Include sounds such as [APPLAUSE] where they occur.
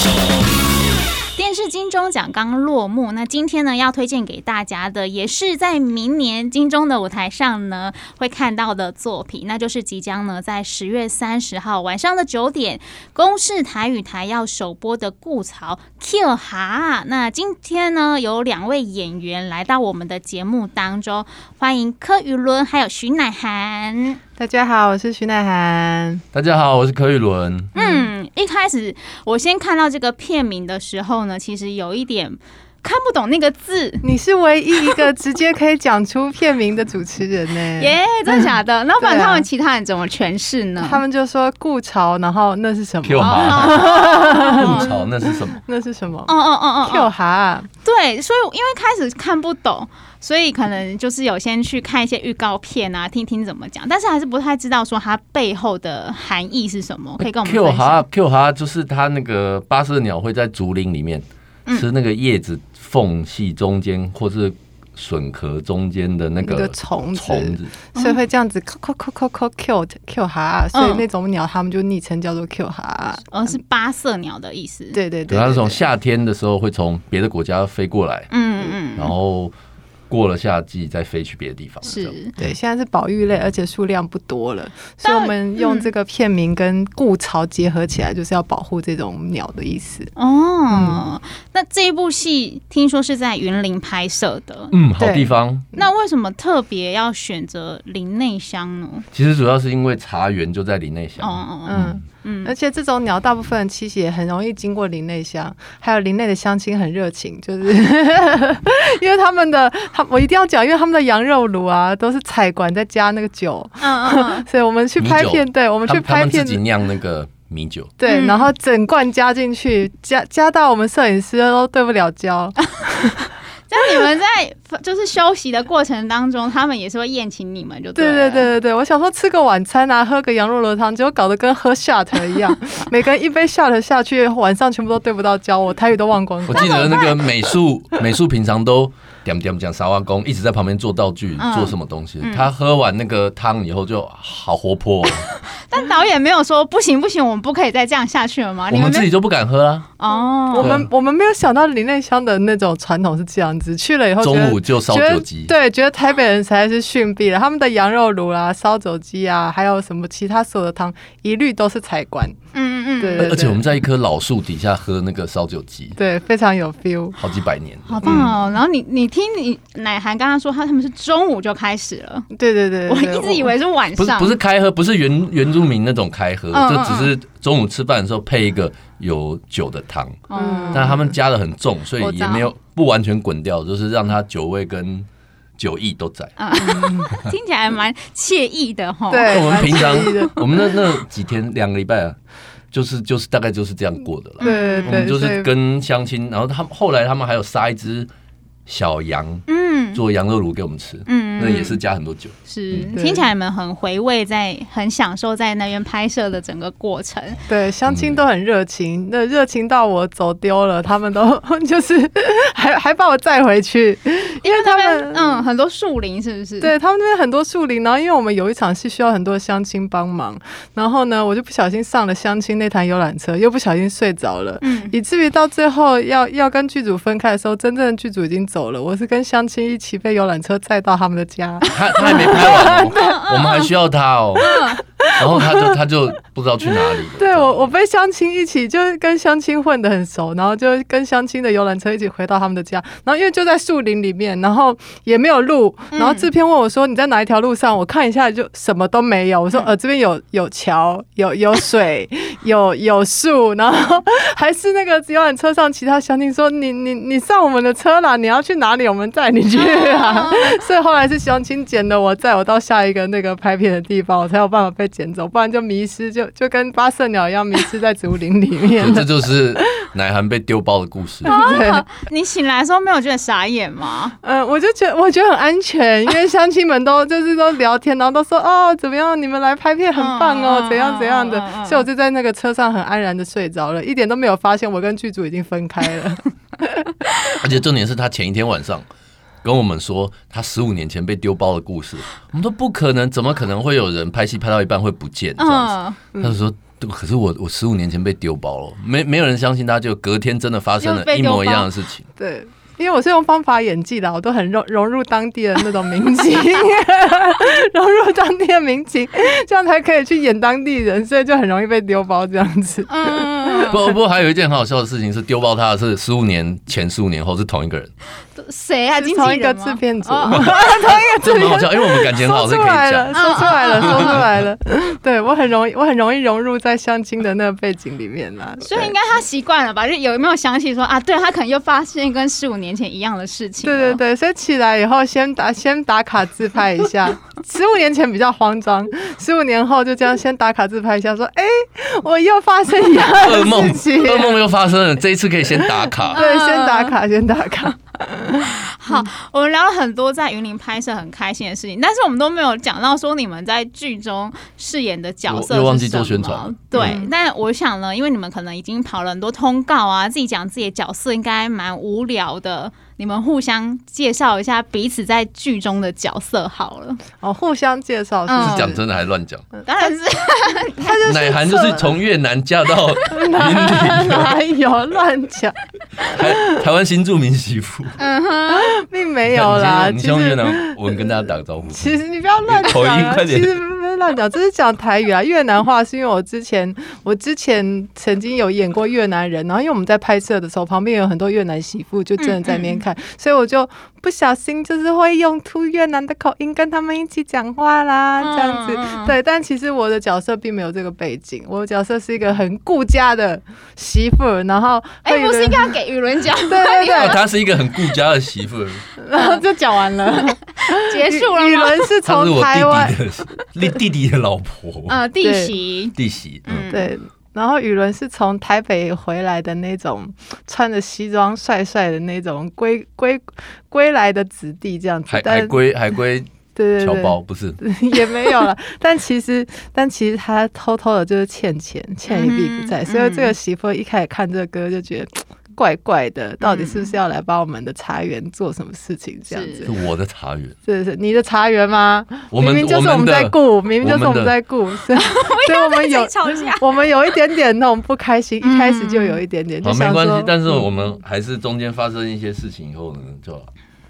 电视金钟奖刚落幕，那今天呢要推荐给大家的，也是在明年金钟的舞台上呢会看到的作品，那就是即将呢在十月三十号晚上的九点，公视台语台要首播的《顾曹 Q 哈》。那今天呢有两位演员来到我们的节目当中，欢迎柯宇伦还有徐乃涵。大家好，我是徐乃涵。大家好，我是柯 [LAUGHS] 宇伦。嗯，一开始我先看到这个片名的时候呢，其实有一点看不懂那个字。你是唯一一个直接可以讲出片名的主持人呢、 [LAUGHS] 耶、真的假的？那不然对啊他们其他人怎么诠释呢？他们就说顾潮，然后那是什，Q 么？哈，哦吐槽那是什么？那是什么哦哦 [LAUGHS] 哦？Q 哦，哈，对，所以因为开始看不懂，所以可能就是有先去看一些预告片啊，听听怎么讲，但是还是不太知道说它背后的含义是什呃么，可以跟我们 Q 分享。哈，Q 哈就是它那个八色鸟会在竹林里面嗯吃那个叶子缝隙中间或是笋壳中间的那那个个虫子，虫子。所以会这样子 Q Q Q Q Q Q Q 哈，所以嗯那种鸟他们就昵称叫做 Q 哈。哦，是八色鸟的意思。，对对对，对，它是对从夏天的时候会从别的国家飞过来，嗯嗯嗯，然后过了夏季再飞去别的地方。这样是。对，现在是保育嗯类，而且数量不多了，所以但我们用嗯这个片名跟顾潮结合起来，就是要保护这种鸟的意思。哦，那这一部戏听说是在云林拍摄的，嗯，好对地方。那为什么特别要选择林内乡呢？其实主要是因为茶园就在林内哦乡，哦，哦嗯，嗯而且这种鸟大部分其实也很容易经过林内乡，还有林内的乡亲很热情，就是 [LAUGHS] 因为他们的，他我一定要讲，因为他们的羊肉炉啊都是菜馆再加那个 [LAUGHS] 酒，嗯嗯嗯，所以我们去米拍酒片，对，我们他去们他拍们自片。己酿那个米酒。对，嗯然后整罐加进去，加加到我们摄影师都对不了焦。那你们在 [LAUGHS] 就是休息的过程当中，他们也是会宴请你们就对 [LAUGHS] 对对了对对对，我想说吃个晚餐啊，喝个羊肉炉汤，结果搞得跟喝 shot [LAUGHS] 一样，每个人一杯 shot 下去，晚上全部都对不到焦，我台语都忘光光 [LAUGHS] 我。记得那个美术美术平常都点点讲沙瓦工，一直在旁边做道具，嗯做什么东西。他喝完那个汤以后就好活泼哦，但导演没有说不行不行，我们不可以再这样下去了吗？我啊你们自没己就不敢喝啊。我哦，们我们没有想到林内乡的那种传统是这样子，去了以后觉得中午就烧觉酒得鸡，对，觉得台北人实在是逊毙了，他们的羊肉炉啦、烧酒鸡啊，还有什么其他所有的汤，一律都是采管，嗯嗯嗯，对而而且我们在一棵老树底下喝那个烧酒鸡，对，非常有 feel。好几百年。好棒哦。然后你你听你奶涵刚刚说，他他们是中午就开始了，对对对，我对一直以为是晚不是上，不是开喝，不是原原住民那种开喝，嗯就嗯只是中午吃饭的时候配一个有酒的汤，哦，但他们加的很重，所我以知也道没有不完全滚掉，就是让它酒味跟酒意都在。听起来蛮惬意的哈。对，那我们蛮平常惬意的我们那那几天两个礼拜啊，就是就是大概就是这样过的啦。对我嗯对们对，就所以是跟相亲，然后他们后来他们还有杀一只小羊嗯，做羊肉炉给我们吃，嗯那也是加很多酒。。是对听起来你们很回味在，很享受在那边拍摄的整个过程。对相亲都很热情，那热情到我走丢了，他们都 [LAUGHS] 就是还还把我载回去，因为他们嗯，很多树林是不是？，对他们那边很多树林，然后因为我们有一场戏需要很多乡亲帮忙，然后呢，我就不小心上了乡亲那台游览车，又不小心睡着了，嗯以至于到最后要要跟剧组分开的时候，真正的剧组已经走了，我是跟乡亲一起被游览车载到他们的家他他还没拍完 [LAUGHS] 哦，嗯我们还需要他哦。然后他就他就不知道去哪里了。 [LAUGHS] 对我，我被乡亲一起，就是跟乡亲混得很熟，然后就跟乡亲的游览车一起回到他们的家。然后因为就在树林里面，然后也没有路，然后制片问我说：“你在哪一条路上？”我看一下就什么都没有。我说：“呃，这边有有桥，有有水，有有树。”然后 [LAUGHS] 还是那个游览车上其他乡亲说：“你你你上我们的车啦，你要去哪里？我们载你去 [LAUGHS] 啊。”所以后来是乡亲捡的我，载我到下一个那个拍片的地方，我才有办法被捡走，不然就迷失，就就跟八色鸟一样迷失在竹林里面 [LAUGHS] 就这了。就是奶涵被丢包的故 [LAUGHS] 事。对，你醒来的时候没有觉得傻眼吗？嗯，我就觉得我觉得很安全，因为乡亲们都就是都聊天，然后都说哦怎么样，你们来拍片很棒哦，嗯怎样怎样的嗯嗯嗯，嗯所以我就在那个车上很安然的睡着了，一点都没有发现我跟剧组已经分开了。而且重点是他前一天晚上跟我们说，他十五年前被丢包的故事，我们说不可能，怎么可能会有人拍戏拍到一半会不见这样子？嗯，他就说。对可是我我十五年前被丢包了，没没有人相信他，就隔天真的发生又了被一丢模一包样的事情。对，因为我是用方法演技的，我都很融融入当地的那种民情， [LAUGHS] 融入当地的民情，这样才可以去演当地人，所以就很容易被丢包这样子。嗯，不不过还有一件很好笑的事情是，丢包他的是十五年前、十五年后是同一个人， [LAUGHS] 谁啊？是经纪同一个人吗制片组， [LAUGHS] 哦 [LAUGHS] 同一个制这蛮好片笑，因为我们感情很好，说所以出可以来讲了，。说出来哦了，说出来了。 [LAUGHS] 对我很容易，我很容易融入在相亲的那个背景里面啦。所以对应该他习惯了吧？就有没有想起说啊？对他可能又发现跟十五年前一样的事哦情了。对对对，所以起来以后先打 [LAUGHS] 先打卡自拍一下， [LAUGHS] 十五年前比较慌张，十五年后就这样先打卡自拍一下，说哎、我又发生一样 [LAUGHS] 噩梦， [LAUGHS] 的事情，噩梦嗯又发生了。这一次可以先打卡，对，先打卡，先打卡。好，我们聊了很多在云林拍摄很开心的事情，但是我们都没有讲到说你们在剧中饰演的角色又又忘是记做什么宣传了。嗯对，但我想呢，因为你们可能已经跑了很多通告啊，自己讲自己的角色应该蛮无聊的。你们互相介绍一下彼此在剧中的角色好了。哦，互相介绍是不嗯是讲真的还乱讲。嗯当然是他就是奶涵就是从越南嫁到云这 [LAUGHS] 林，哪有乱讲，台台湾新住民媳妇。并没有哎啦，你其先用你先用越实。南文跟大家打个招呼。其实你不要乱讲、口音啊，快点其实不是乱讲，这是讲台语啊。 [LAUGHS] 越南话是因为我之前我之前曾经有演过越南人，然后因为我们在拍摄的时候，旁边有很多越南媳妇，就真的在那边看，所以我就不小心就是会用突越南的口音跟他们一起讲话啦，嗯这样子。嗯对，但其实我的角色并没有这个背景，我的角色是一个很顾家的媳妇，然后哎、会有不是人应该要给雨伦讲对对哦，对，她是一个很顾家的媳妇，然 [LAUGHS] 后就讲完了，结束了雨吗？伦是她是从我台湾。嗯弟弟的 [LAUGHS] 弟弟弟的老婆，呃，弟媳，弟媳。嗯，对，然后雨伦是从台北回来的那种，穿着西装帅帅的那种归归归来的子弟这样子海，但海龟海龟对对侨对， [LAUGHS] 胞不是也没有了。但其实，但其实他偷偷的就是欠钱，欠一笔嗯不在，所以这嗯个媳妇一开始看这个歌就觉得。怪怪的，到底是不是嗯要来帮我们的茶园做什么事情？这样是子，我的茶园。是是你的茶园吗？我们明明就是我们的在顾，明明就是我我们们的在顾，所以所以我们有吵架。 [LAUGHS] [LAUGHS] 我们有一点点那种不开心，嗯一开始就有一点点，好，就没想关系说，，嗯但是我们还是中间发生一些事情以后呢，就